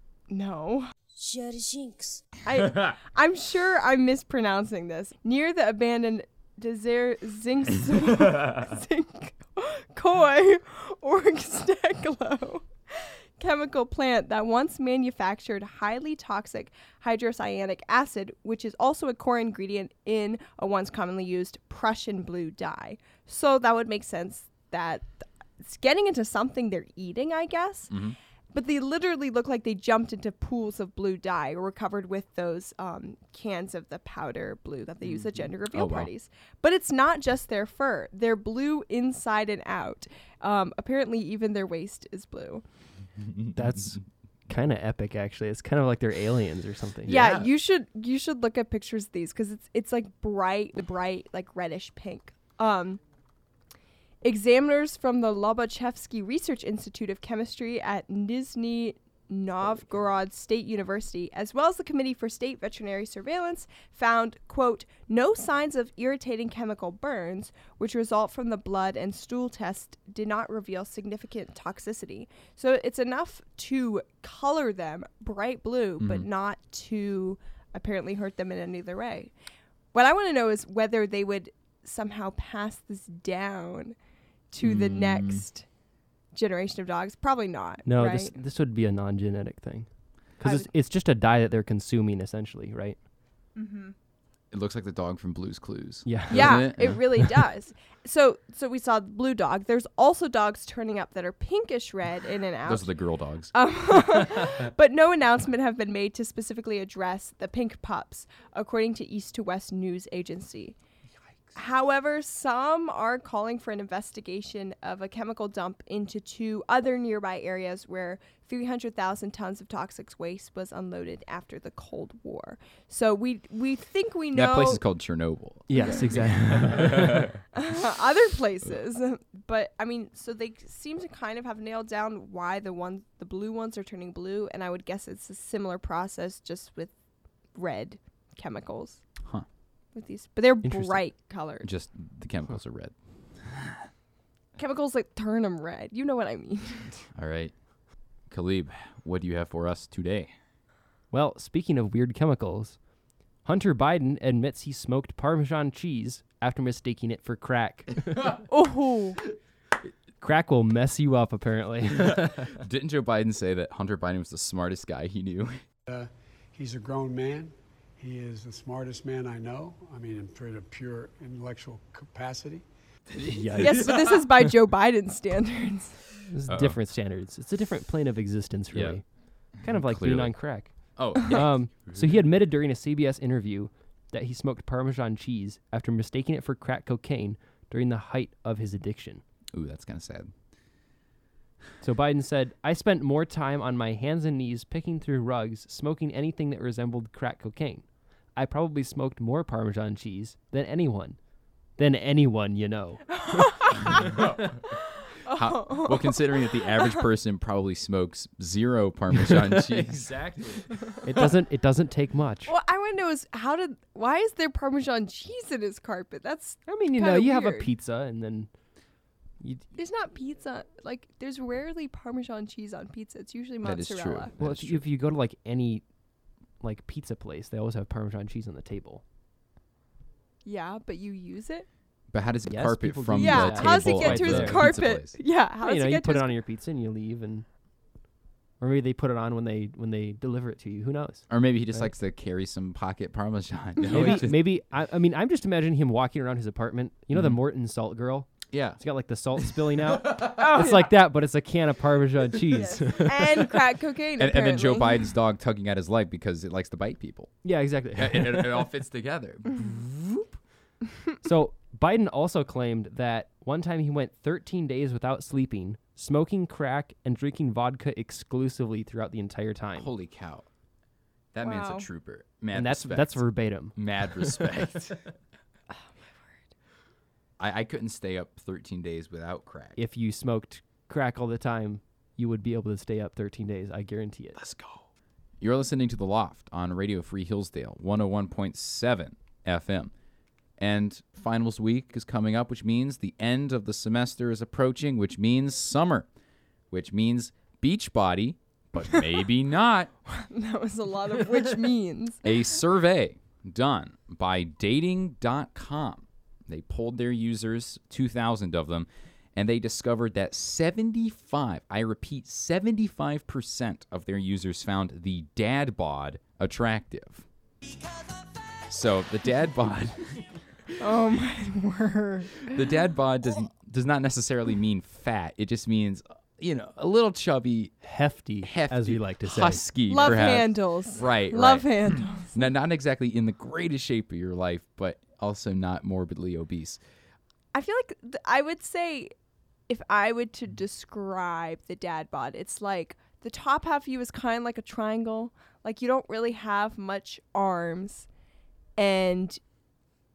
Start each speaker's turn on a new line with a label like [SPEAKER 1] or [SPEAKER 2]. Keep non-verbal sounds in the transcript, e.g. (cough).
[SPEAKER 1] No.
[SPEAKER 2] Жержинкс.
[SPEAKER 1] I, I'm sure I'm mispronouncing this. Near the abandoned Desert Zinc (laughs) Koi Orgsteclo chemical plant that once manufactured highly toxic hydrocyanic acid, which is also a core ingredient in a once commonly used Prussian blue dye. So that would make sense that it's getting into something they're eating, I guess. But they literally look like they jumped into pools of blue dye or were covered with those um, cans of the powder blue that they use at gender reveal
[SPEAKER 3] Oh, wow.
[SPEAKER 1] parties. But it's not just their fur, they're blue inside and out. Um, apparently, even their waist is blue.
[SPEAKER 4] That's
[SPEAKER 3] Mm-hmm.
[SPEAKER 4] kind of epic, actually. It's kind of like they're aliens or something.
[SPEAKER 1] Yeah,
[SPEAKER 3] Yeah.
[SPEAKER 1] you should you should look at pictures of these because it's it's like bright bright like reddish pink. Um, examiners from the Lobachevsky Research Institute of Chemistry at Nizhny Novgorod State University, as well as the Committee for State Veterinary Surveillance, found quote no signs of irritating chemical burns, which result from the blood and stool test did not reveal significant toxicity. So it's enough to color them bright blue, but not to apparently hurt them in any other way. What I want to know is whether they would somehow pass this down to the next generation of dogs. Probably not.
[SPEAKER 4] No,
[SPEAKER 1] right?
[SPEAKER 4] this this would be a non-genetic thing,
[SPEAKER 1] I
[SPEAKER 4] because it's, it's just a dye that they're consuming essentially, right?
[SPEAKER 3] It looks like the dog from Blue's Clues.
[SPEAKER 4] Yeah.
[SPEAKER 1] yeah,
[SPEAKER 3] doesn't it?
[SPEAKER 1] it really does. So, so we saw the blue dog. There's also dogs turning up that are pinkish red in and out.
[SPEAKER 3] Those are the girl dogs. Uh,
[SPEAKER 1] but no announcement have been made to specifically address the pink pups, according to East to West News Agency. However, some are calling for an investigation of a chemical dump into two other nearby areas where 300,000 tons of toxic waste was unloaded after the Cold War. So we we think we know
[SPEAKER 3] That place is called Chernobyl.
[SPEAKER 4] (laughs) Yes, exactly.
[SPEAKER 3] (laughs)
[SPEAKER 1] (laughs) other places. (laughs) But I mean, so they seem to kind of have nailed down why the ones the blue ones are turning blue, and I would guess it's a similar process just with red chemicals.
[SPEAKER 3] Huh.
[SPEAKER 1] With these, but they're
[SPEAKER 4] Interesting.
[SPEAKER 1] bright colored
[SPEAKER 3] Just the chemicals are red.
[SPEAKER 1] chemicals that turn them red. You know what I
[SPEAKER 3] (laughs)
[SPEAKER 1] mean?
[SPEAKER 3] All right. Khalib, what do you have for us today?
[SPEAKER 4] well, speaking of weird chemicals, Hunter Biden admits he smoked Parmesan cheese after mistaking it
[SPEAKER 3] (laughs)
[SPEAKER 4] for crack.
[SPEAKER 1] oh,
[SPEAKER 4] crack will mess you
[SPEAKER 3] (laughs)
[SPEAKER 4] up, apparently.
[SPEAKER 3] Didn't Joe Biden say that Hunter Biden was the smartest guy he knew? (laughs)
[SPEAKER 5] He's a grown man. He is the smartest man I know. I mean, in terms of pure intellectual capacity.
[SPEAKER 1] yes, but this is by Joe
[SPEAKER 3] (laughs)
[SPEAKER 1] Biden standards.
[SPEAKER 4] It's different standards. It's a different plane of existence,
[SPEAKER 3] Yeah.
[SPEAKER 4] really. Kind of like being
[SPEAKER 3] Clearly.
[SPEAKER 4] on crack.
[SPEAKER 3] Oh,
[SPEAKER 4] (laughs) Um, so he admitted during a CBS interview that he smoked Parmesan cheese after mistaking it for crack cocaine during the height of his addiction.
[SPEAKER 3] ooh, that's kind of sad.
[SPEAKER 4] So Biden said, I spent more time on my hands and knees picking through rugs, smoking anything that resembled crack cocaine. I probably smoked more Parmesan cheese than anyone. Than anyone, you know.
[SPEAKER 3] How- well, considering that the average person probably smokes zero Parmesan cheese,
[SPEAKER 4] Exactly. It doesn't it doesn't take much.
[SPEAKER 1] (laughs) What I want to know is how did why is there Parmesan cheese in his carpet? That's
[SPEAKER 4] I mean, you know,
[SPEAKER 1] kinda
[SPEAKER 4] you have a
[SPEAKER 1] weird.
[SPEAKER 4] pizza and then you
[SPEAKER 1] There's not pizza like there's rarely Parmesan cheese on pizza. It's usually
[SPEAKER 3] That is
[SPEAKER 1] mozzarella.
[SPEAKER 3] true.
[SPEAKER 4] well,
[SPEAKER 3] That's
[SPEAKER 4] if, you- if you go to like any like pizza place, they always have Parmesan cheese on the table.
[SPEAKER 1] Yeah, but you use it.
[SPEAKER 3] but how does it
[SPEAKER 4] Yes,
[SPEAKER 3] carpet
[SPEAKER 4] people do
[SPEAKER 3] from
[SPEAKER 4] that.
[SPEAKER 1] Yeah,
[SPEAKER 3] the
[SPEAKER 1] how does he
[SPEAKER 3] table
[SPEAKER 1] get
[SPEAKER 3] of
[SPEAKER 1] to
[SPEAKER 3] the
[SPEAKER 1] his
[SPEAKER 3] pizza
[SPEAKER 1] carpet?
[SPEAKER 3] place?
[SPEAKER 1] Yeah, how does
[SPEAKER 4] you know,
[SPEAKER 1] he
[SPEAKER 4] you
[SPEAKER 1] get
[SPEAKER 4] put
[SPEAKER 1] to
[SPEAKER 4] it
[SPEAKER 1] his
[SPEAKER 4] on your pizza and you leave, and or maybe they put it on when they when they deliver it to you. Who knows?
[SPEAKER 3] Or maybe he just
[SPEAKER 4] Right.
[SPEAKER 3] likes to carry some pocket Parmesan. No,
[SPEAKER 4] Maybe
[SPEAKER 3] it's just-
[SPEAKER 4] maybe I, I mean I'm just imagining him walking around his apartment. You know
[SPEAKER 3] Mm-hmm.
[SPEAKER 4] the Morton salt girl.
[SPEAKER 3] (laughs) yeah.
[SPEAKER 4] It's got like the salt spilling out. it's like that, but it's a can of Parmesan
[SPEAKER 3] (laughs)
[SPEAKER 4] cheese.
[SPEAKER 1] and crack cocaine?
[SPEAKER 3] And, and then Joe
[SPEAKER 1] apparently.
[SPEAKER 3] Biden's dog tugging at his leg because it likes to bite people.
[SPEAKER 4] (laughs) yeah, exactly.
[SPEAKER 3] it, it- it (laughs) all fits together.
[SPEAKER 4] So Biden also claimed that one time he went 13 days without sleeping, smoking crack, and drinking vodka exclusively throughout the entire time.
[SPEAKER 3] Holy cow. That man's
[SPEAKER 1] Wow.
[SPEAKER 3] a trooper. Mad
[SPEAKER 4] and that's
[SPEAKER 3] respect.
[SPEAKER 4] that's verbatim.
[SPEAKER 3] (laughs) mad respect. oh my word. I, I couldn't stay up 13 days without crack.
[SPEAKER 4] If you smoked crack all the time, you would be able to stay up 13 days. I guarantee it.
[SPEAKER 3] Let's go. You're listening to The Loft on Radio Free Hillsdale, 101.7 FM. And finals week is coming up, which means the end of the semester is approaching, which means summer, which means beach body, (laughs) but maybe not.
[SPEAKER 1] (laughs) that was a lot of which means.
[SPEAKER 3] A survey done by dating.com. They polled their users, 2,000 of them, and they discovered that 75, I repeat, 75% of their users found the dad bod attractive. So the dad bod,
[SPEAKER 1] Oh
[SPEAKER 3] (laughs)
[SPEAKER 1] my word!
[SPEAKER 3] the dad bod does does not necessarily mean fat. It just means you know a little chubby,
[SPEAKER 4] Hefty,
[SPEAKER 3] hefty,
[SPEAKER 4] as we like to say.
[SPEAKER 3] husky,
[SPEAKER 1] Love
[SPEAKER 3] perhaps.
[SPEAKER 1] handles.
[SPEAKER 3] Right,
[SPEAKER 1] Love
[SPEAKER 3] right.
[SPEAKER 1] handles.
[SPEAKER 3] Now, not exactly in the greatest shape of your life, but also not morbidly obese.
[SPEAKER 1] I feel like th- I would say if I were to describe the dad bod, it's like the top half of you is kind of like a triangle. Like you don't really have much arms, and